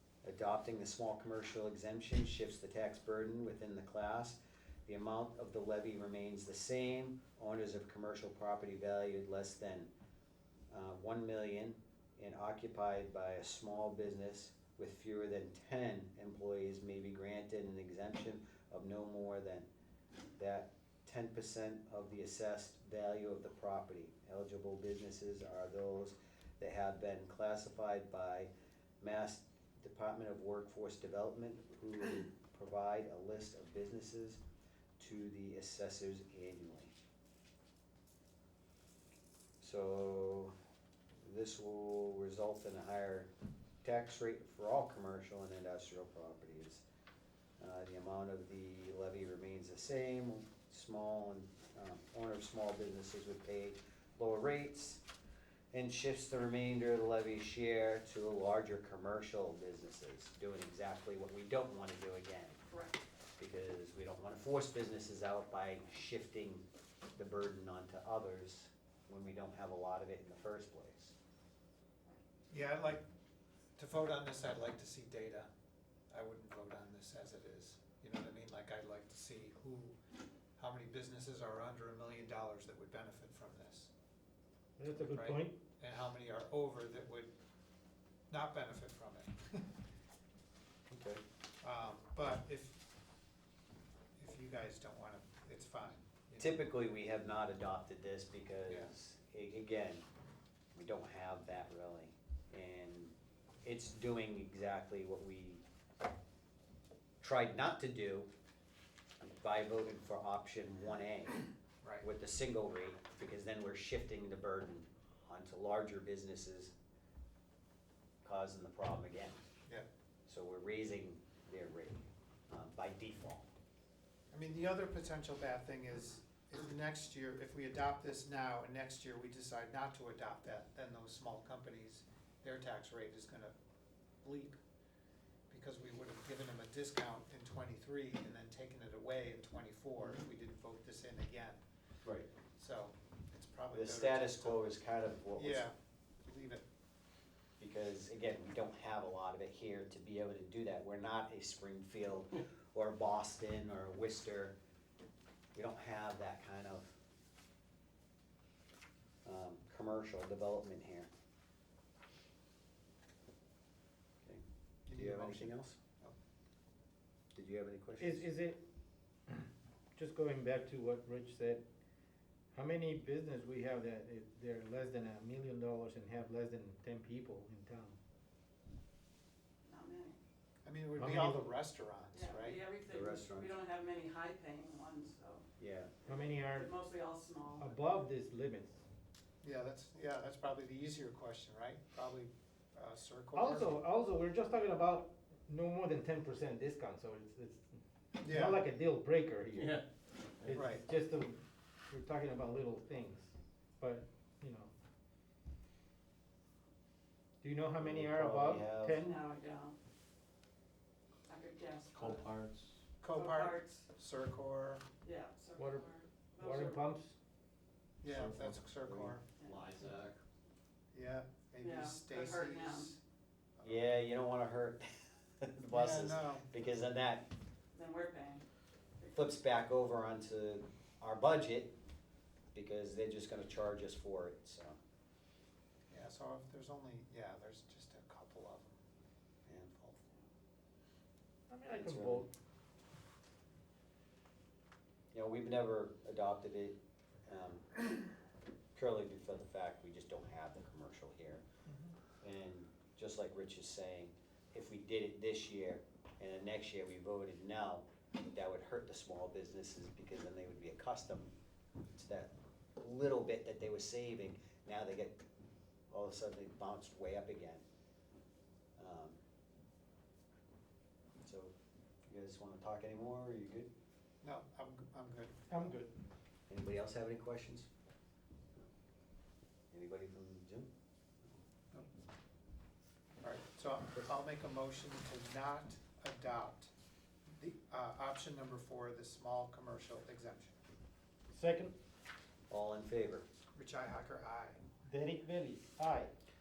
Adopting the small commercial exemption shifts the tax burden within the class. The amount of the levy remains the same. Owners of commercial property valued less than uh, one million and occupied by a small business with fewer than ten employees may be granted an exemption of no more than that ten percent of the assessed value of the property. Eligible businesses are those that have been classified by Mass Department of Workforce Development, who provide a list of businesses to the assessors annually. So this will result in a higher tax rate for all commercial and industrial properties. Uh, the amount of the levy remains the same, small and, um, owner of small businesses would pay lower rates. And shifts the remainder of the levy share to larger commercial businesses, doing exactly what we don't wanna do again Correct. because we don't wanna force businesses out by shifting the burden onto others when we don't have a lot of it in the first place. Yeah, I'd like, to vote on this, I'd like to see data. I wouldn't vote on this as it is. You know what I mean? Like, I'd like to see who, how many businesses are under a million dollars that would benefit from this? That's a good Right. point. And how many are over that would not benefit from it? Okay. Um, but if, if you guys don't wanna, it's fine. you know? Typically, we have not adopted this because, a- again, we don't have that really. And it's doing exactly what we tried not to do by voting for option one A. Right, with the single rate, because then we're shifting the burden onto larger businesses, causing the problem again. Yeah. So we're raising their rate, um, by default. I mean, the other potential bad thing is, if next year, if we adopt this now, and next year we decide not to adopt that, then those small companies, their tax rate is gonna leap. Because we would have given them a discount in twenty-three and then taken it away in twenty-four if we didn't vote this in again, Right. so it's probably The better status just to- quo is kind of what was, Yeah, leave it, because again, we don't have a lot of it here to be able to do that. We're not a Springfield or Boston or Worcester. We don't have that kind of, um, commercial development here. Okay. Do you need you a have motion. anything else? No. Did you have any Is, questions? is it, just going back to what Rich said, how many business we have that if they're less than a million dollars and have less than ten people in town? Not many. I mean, it would How be all many- the restaurants, Yeah, right? we- everything, restaurants. we don't have many high-paying ones, so Yeah, How many are they're mostly all small. above these limits? Yeah, that's, yeah, that's probably the easier question, right? Probably, uh, circle. Also, also, we're just talking about no more than ten percent discount, so it's, it's Yeah. not like a deal breaker here. Yeah. Right. It's just, a- we're talking about little things, but, you know. Do you know how many We are above probably have- ten? No, I don't. I could guess. but- Coparts. Copart, Circor, Yeah. circle Water- park. Those Water are- pumps? yeah, Circor. that's Circor, yeah. Lysac. yeah, maybe Yeah, I've Stacy's. heard now. yeah, you don't wanna hurt the buses, Yeah, no, because then that Then we're paying. flips back over onto our budget, because they're just gonna charge us for it, so, yeah, so if there's only, yeah, there's just a couple of them yeah. involved. I mean, I That's can right. vote. You know, we've never adopted it, um, purely because of the fact we just don't have the commercial here. And just like Rich is saying, if we did it this year, and then next year we voted no, that would hurt the small businesses, because then they would be accustomed to that little bit that they were saving, now they get, all of a sudden they bounced way up again. Um, So, you guys wanna talk anymore, are you good? No, I'm, g- I'm good. I'm good. Anybody else have any questions? Anybody from Zoom? All right, so I'll- I'll make a motion to not adopt the, uh, option number four, the small commercial exemption. Second, All in favor? Richi Hacker, aye. Derek Bellis, aye.